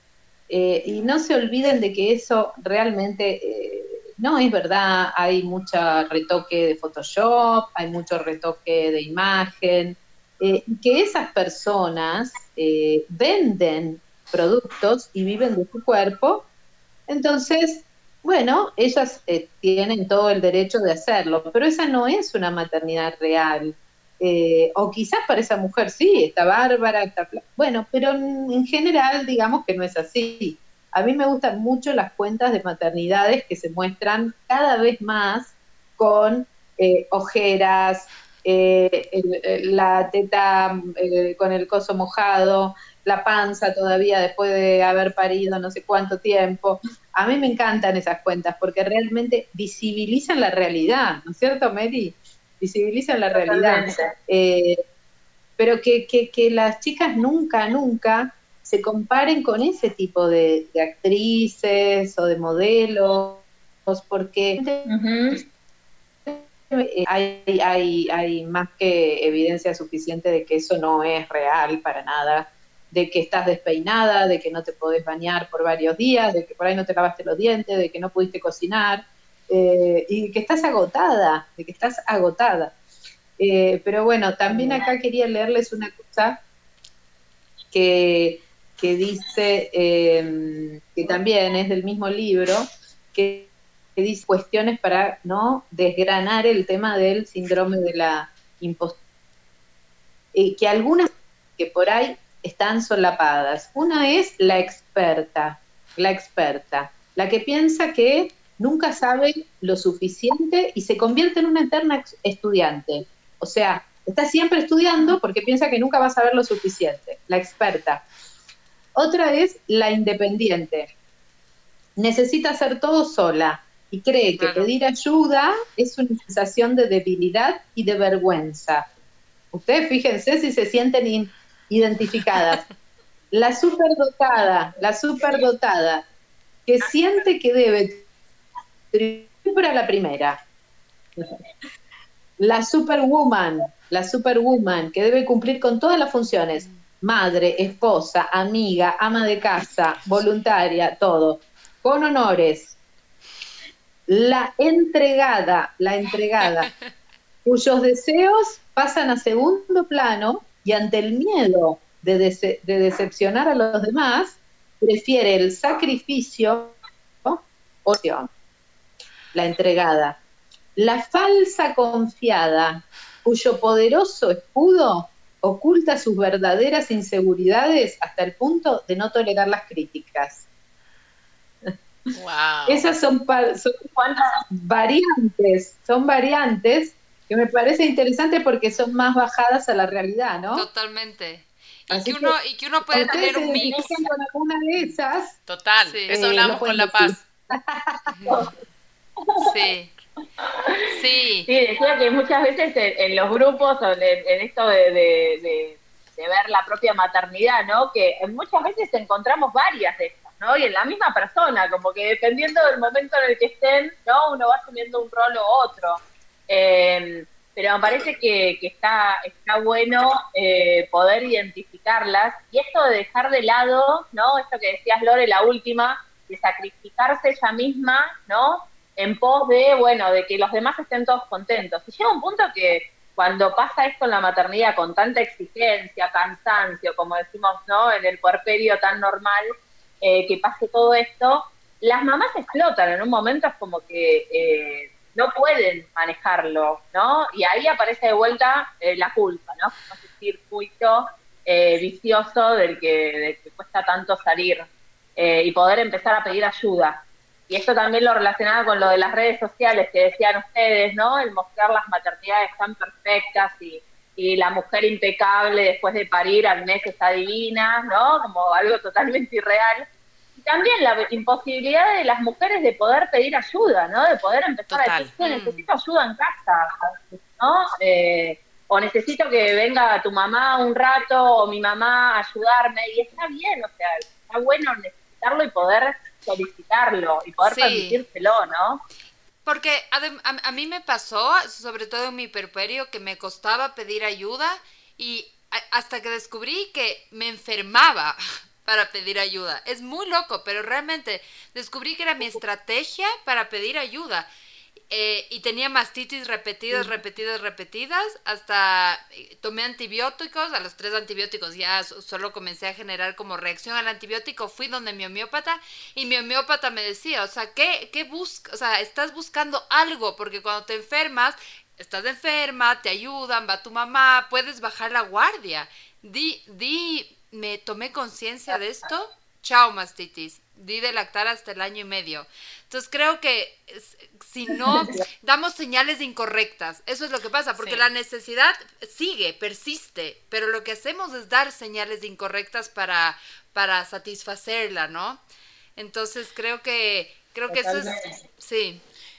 y no se olviden de que eso realmente no es verdad. Hay mucho retoque de Photoshop, hay mucho retoque de imagen. que esas personas venden productos y viven de su cuerpo, entonces, bueno, ellas eh, tienen todo el derecho de hacerlo, pero esa no es una maternidad real. Eh, o quizás para esa mujer sí, está bárbara, está... Bueno, pero en general digamos que no es así. A mí me gustan mucho las cuentas de maternidades que se muestran cada vez más con eh, ojeras, la teta con el coso mojado, la panza todavía después de haber parido no sé cuánto tiempo. A mí me encantan esas cuentas porque realmente visibilizan la realidad, ¿no es cierto, Mary? Visibilizan la realidad. Eh, pero que, que, las chicas nunca, nunca se comparen con ese tipo de, actrices o de modelos, porque hay, hay, hay más que evidencia suficiente de que eso no es real para nada de que estás despeinada, de que no te podés bañar por varios días, de que por ahí no te lavaste los dientes, de que no pudiste cocinar, eh, y que estás agotada, de que estás agotada. Eh, pero bueno, también acá quería leerles una cosa que, que dice, eh, que también es del mismo libro, que, que, dice cuestiones para no desgranar el tema del síndrome de la impostura. que algunas que por ahí están solapadas. Una es la experta, la experta, la que piensa que nunca sabe lo suficiente y se convierte en una eterna estudiante. O sea, está siempre estudiando porque piensa que nunca va a saber lo suficiente, la experta. Otra es la independiente. Necesita hacer todo sola y cree que pedir ayuda es una sensación de debilidad y de vergüenza. Ustedes fíjense si se sienten identificadas. La superdotada, la superdotada, que siente que debe para la primera. La superwoman, la superwoman, que debe cumplir con todas las funciones. Madre, esposa, amiga, ama de casa, voluntaria, todo. Con honores. La entregada, la entregada, cuyos deseos pasan a segundo plano y ante el miedo de, decepcionar a los demás, prefiere el sacrificio o la entregada. la falsa confiada, cuyo poderoso escudo oculta sus verdaderas inseguridades hasta el punto de no tolerar las críticas. Wow. Esas son, son variantes, son variantes que me parece interesante porque son más bajadas a la realidad, ¿no? Totalmente. Y que, uno, y que uno puede tener un mix. con alguna de esas. Total, eso hablamos con La Paz. sí. Sí. Sí, decía que muchas veces en, los grupos, en, en esto de, de, ver la propia maternidad, ¿no? Que muchas veces encontramos varias de estas, ¿no? Y en la misma persona, como que dependiendo del momento en el que estén, ¿no? Uno va asumiendo un rol u otro. Eh, pero me parece que, está, está bueno eh, poder identificarlas y esto de dejar de lado, ¿no? Esto que decías Lore, la última, de sacrificarse ella misma, ¿no? En pos de, bueno, de que los demás estén todos contentos. Y llega un punto que cuando pasa esto en la maternidad con tanta exigencia, cansancio, como decimos, ¿no? En el puerperio tan normal, eh, que pase todo esto, las mamás explotan en un momento, es como que eh, no pueden manejarlo, ¿no? Y ahí aparece de vuelta eh, la culpa, ¿no? Circuito eh, vicioso del que, del que cuesta tanto salir eh, y poder empezar a pedir ayuda. Y esto también lo relacionaba con lo de las redes sociales que decían ustedes, ¿no? El mostrar las maternidades tan perfectas y, y la mujer impecable después de parir al mes está divina, ¿no? Como algo totalmente irreal también la imposibilidad de las mujeres de poder pedir ayuda, ¿no? De poder empezar a decir, mm. necesito ayuda en casa, ¿no? Eh, o necesito que venga tu mamá un rato o mi mamá a ayudarme y está bien, o sea, está bueno necesitarlo y poder solicitarlo y poder permitírselo, ¿no? Porque a, a, mí me pasó, sobre todo en mi perperio, que me costaba pedir ayuda y hasta que descubrí que me enfermaba para pedir ayuda. Es muy loco, pero realmente descubrí que era mi estrategia para pedir ayuda. Eh, y tenía mastitis repetidas, repetidas, repetidas, hasta eh, tomé antibióticos, a los tres antibióticos ya solo comencé a generar como reacción al antibiótico, fui donde mi homeópata y mi homeópata me decía, o sea, ¿qué, qué buscas? O sea, estás buscando algo, porque cuando te enfermas, estás enferma, te ayudan, va tu mamá, puedes bajar la guardia. Di, di me tomé conciencia de esto, chao mastitis, di de lactar hasta el año y medio. Entonces creo que si no damos señales incorrectas, eso es lo que pasa, porque la necesidad sigue, persiste, pero lo que hacemos es dar señales incorrectas para, para satisfacerla, ¿no? Entonces creo que creo que eso es sí.